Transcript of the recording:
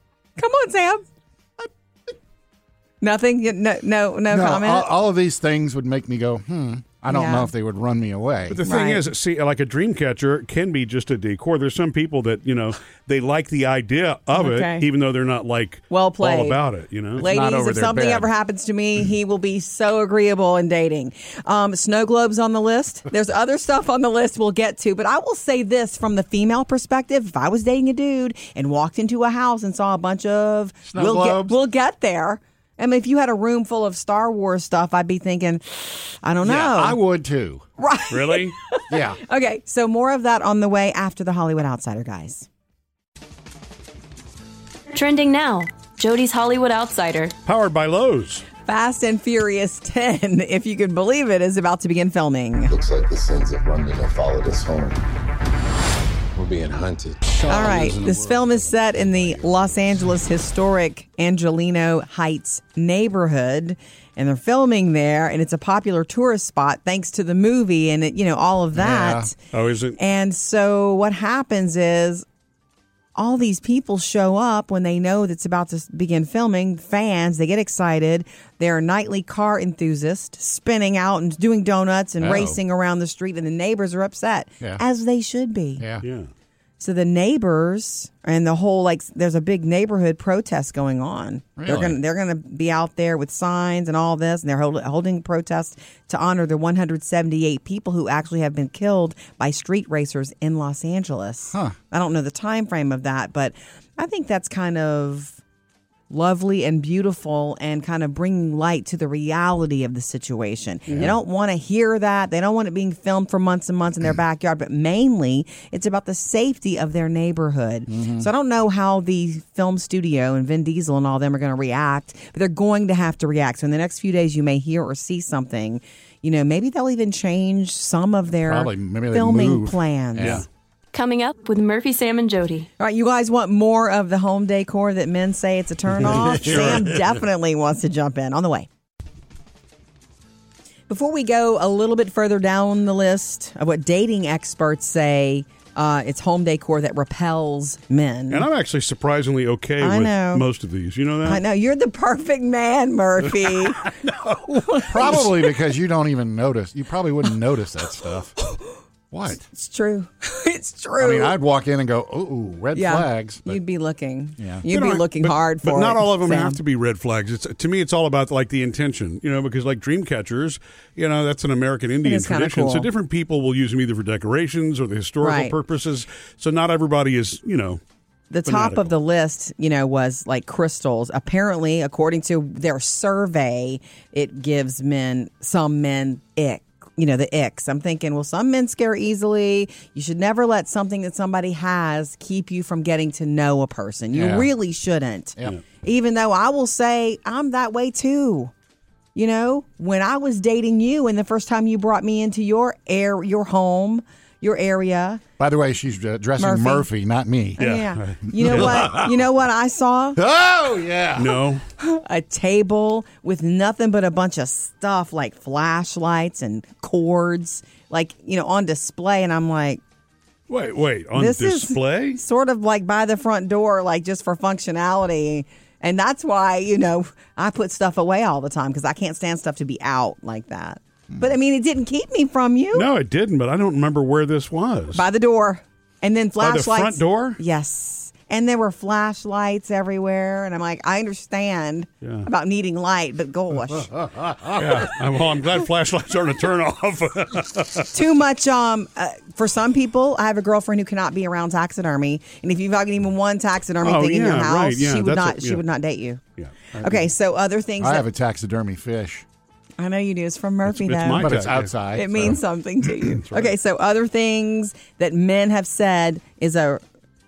Come on, Sam. Nothing. You- No, no, no, no, uh, comment. all, all of these things would make me go, hmm. I don't Yeah. know if they would run me away. But the thing Right. is, see, like a dream catcher can be just a decor. There's some people that you know they like the idea of Okay. it, even though they're not like Well all played. about it. You know, not Ladies, over if their something bed. ever happens to me, he will be so agreeable in dating. Um, snow globes on the list. There's other stuff on the list we'll get to, but I will say this from the female perspective: if I was dating a dude and walked into a house and saw a bunch of Snow we'll globes? get we'll get there. I mean, if you had a room full of Star Wars stuff, I'd be thinking, I don't know. Yeah, I would too. right. Really? Yeah. Okay, so more of that on the way after the Hollywood Outsider, guys. Trending now Jody's Hollywood Outsider. Powered by Lowe's. Fast and Furious 10, if you could believe it, is about to begin filming. Looks like the sins of London have followed us home. We're being hunted. All right. This film is set in the Los Angeles historic Angelino Heights neighborhood, and they're filming there, and it's a popular tourist spot thanks to the movie and it, you know all of that. Oh, is it? And so what happens is all these people show up when they know that's about to begin filming. Fans, they get excited. They're nightly car enthusiasts, spinning out and doing donuts and Oh. racing around the street, and the neighbors are upset, Yeah. as they should be. Yeah. Yeah. So the neighbors and the whole like there's a big neighborhood protest going on. They're Really? gonna they're gonna be out there with signs and all this, and they're hold, holding protests to honor the 178 people who actually have been killed by street racers in Los Angeles. Huh. I don't know the time frame of that, but I think that's kind of lovely and beautiful and kind of bringing light to the reality of the situation. They don't want to hear that. They don't want it being filmed for months and months in their backyard, but mainly it's about the safety of their neighborhood. Mm-hmm. So I don't know how the film studio and Vin Diesel and all them are going to react, but they're going to have to react. So in the next few days you may hear or see something. You know, maybe they'll even change some of their Probably. Maybe they filming move. plans. Yeah. Coming up with Murphy, Sam, and Jody. All right, you guys want more of the home decor that men say it's a turn off? Sam definitely wants to jump in on the way. Before we go a little bit further down the list of what dating experts say, uh, it's home decor that repels men. And I'm actually surprisingly okay I with know. most of these. You know that? I know you're the perfect man, Murphy. Probably because you don't even notice. You probably wouldn't notice that stuff. What? it's true. It's true. I mean, I'd walk in and go, "Ooh, red yeah, flags." But You'd be looking. Yeah. You'd You be know, looking but- hard for But not it, all of them Sam. have to be red flags. It's to me, it's all about like the intention, you know, because like Dreamcatchers, you know, that's an American Indian is kinda tradition. So cool. different people will use them either for decorations or the historical Right. purposes. So not everybody is, you know, the top of the list, you know, was like crystals. Apparently, according to their survey, it gives men some men ick. You know, the icks. I'm thinking, well, some men scare easily. You should never let something that somebody has keep you from getting to know a person. You Yeah. really shouldn't. Yeah. Even though I will say I'm that way too. You know, when I was dating you and the first time you brought me into your air your home, your area, by the way, she's addressing Murphy. Murphy, not me. yeah. You know what? You know what I saw? Oh yeah. no. A table with nothing but a bunch of stuff like flashlights and cords, like, you know, on display. And I'm like, Wait, wait, on this display? is sort of like by the front door, like just for functionality. And that's why, you know, I put stuff away all the time because I can't stand stuff to be out like that. But I mean, it didn't keep me from you Hmm. No, it didn't, but I don't remember where this was. by the door. And then By the flashlights. front door? Yes. And there were flashlights everywhere. And I'm like, I understand Yeah. about needing light, but gosh, Yeah. Well, I'm glad flashlights aren't a turn off. too much. Um, uh, for some people, I have a girlfriend who cannot be around taxidermy, and if you've got even one taxidermy Oh, thing in your yeah, house, right, yeah, she would that's not. what- She yeah. would not date you. yeah. Okay, so other things I that have a taxidermy fish, I know you do is from Murphy It's- it's though. mine. but it's Okay. outside. It so- means something to you. Okay, so other things that men have said is a